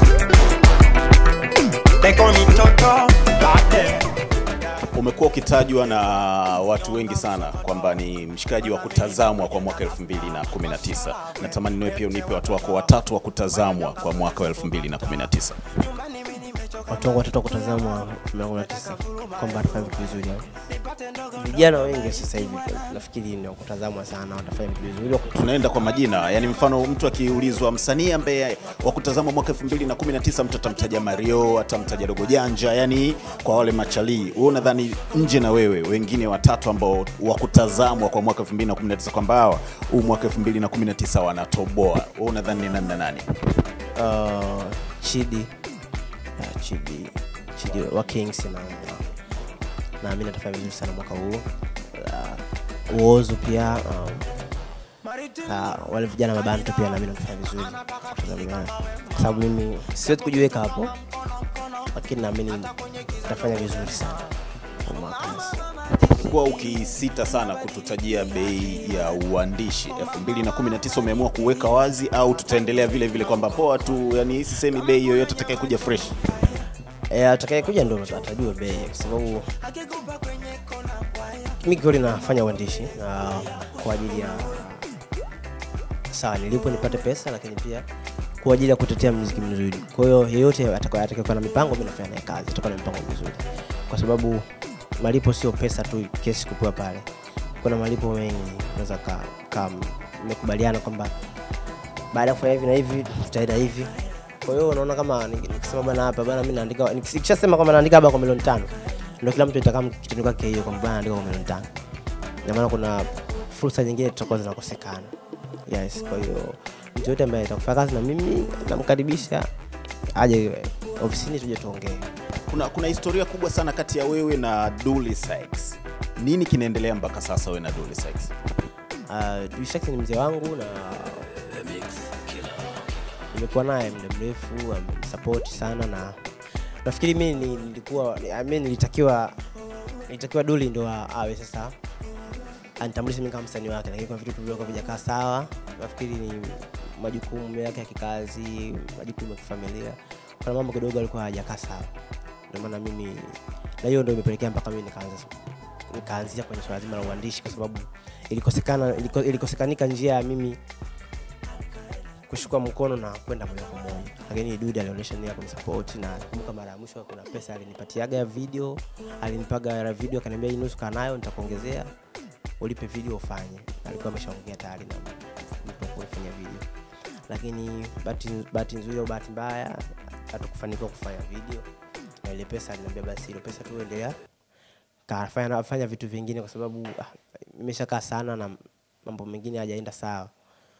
there. umekuwa ukitajwa na watu wengi sana kwamba ni mshikaji wa kutazamwa kwa mwaka 2019 Na natamani niwe pia unipe watu wako watatu wa kutazamwa kwa mwaka wa 2019 watu wangu watatu kutazama tumeona na tisa kwamba atafanya vitu vizuri. Hapo. vijana wengi sasa hivi nafikiri ni wa kutazamwa sana watafanya vitu vizuri. Tunaenda kwa majina yani mfano mtu akiulizwa msanii ambaye wa kutazama mwaka 2019 mtu atamtaja mario atamtaja dogo janja yani kwa wale machalii wewe unadhani nje na wewe wengine watatu ambao wa kutazamwa kwa mwaka 2019 kwamba hawa huu mwaka 2019 wanatoboa wewe unadhani ni nani na nani? Uh, chidi chidi chidi wa kings na naamini atafanya vizuri sana mwaka huu. Uh, uozo pia um, wale vijana mabantu pia naamini watafanya vizuri. Kwa sababu mimi siwezi kujiweka hapo lakini naamini atafanya vizuri sana kuwa ukisita sana kututajia bei ya uandishi. 2019 umeamua kuweka wazi au tutaendelea vile vile kwamba poa tu yani sisemi bei yoyote atakayokuja fresh e, atakaye kuja ndo atajua bei kwa sababu mi kikweli nafanya uandishi na kwa ajili ya sawa nilipo nipate pesa lakini pia kwa ajili ya kutetea mziki mzuri. Kwa hiyo yeyote atakayekuwa na mipango mi nafanya naye kazi atakuwa na mipango mizuri. Kwa sababu malipo sio pesa tu kesi kupewa pale. Kuna malipo mengi unaweza ka, ka mmekubaliana kwamba baada ya kufanya hivi na hivi tutaenda hivi kwa hiyo unaona kama ni- nikisema bana hapa bana mimi naandika nikishasema kwamba naandika hapa kwa milioni tano ndio kila mtu itakaa kitendo kwake hiyo kwamba bana naandika kwa milioni tano na maana kuna fursa nyingine tutakuwa zinakosekana yes kwa hiyo mtu yote ambaye atakufanya kazi na mimi namkaribisha aje ofisini tuje tuongee kuna, kuna historia kubwa sana kati ya wewe na Dully Sykes. Nini kinaendelea mpaka sasa wewe na Dully Sykes? uh, Juice ni mzee wangu na nimekuwa naye muda mrefu amenisupport sana na nafikiri mi ni- nilikuwa I mean, nilitakiwa nilitakiwa duli ndo awe sasa anitambulishe mimi kama msanii wake lakini kwa vitu vilivyokuwa vijakaa sawa. Nafikiri ni majukumu yake ya kikazi majukumu ya kifamilia. Kuna mambo kidogo alikuwa hajakaa sawa. Ndio maana mimi na hiyo ndio imepelekea mpaka mimi nikaanza nikaanzia kwenye swala zima la uandishi kwa sababu ilikosekana iliko- ilikosekanika njia ya mimi kushukua mkono na kwenda moja kwa moja. Lakini dude alionyesha nia kunisupport na kumbuka mara ya mwisho kuna pesa alinipatiaga ya video alinipaga ya video akaniambia hii nusu kanayo, nitakuongezea ulipe video ufanye. Alikuwa ameshaongea tayari na kufanya video. Lakini bahati bahati nzuri au bahati mbaya hatukufanikiwa kufanya video. Na ile pesa aliniambia basi ile pesa tu endelea. Kafanya fanya vitu vingine kwa sababu ah, imeshakaa sana na mambo mengine hajaenda sawa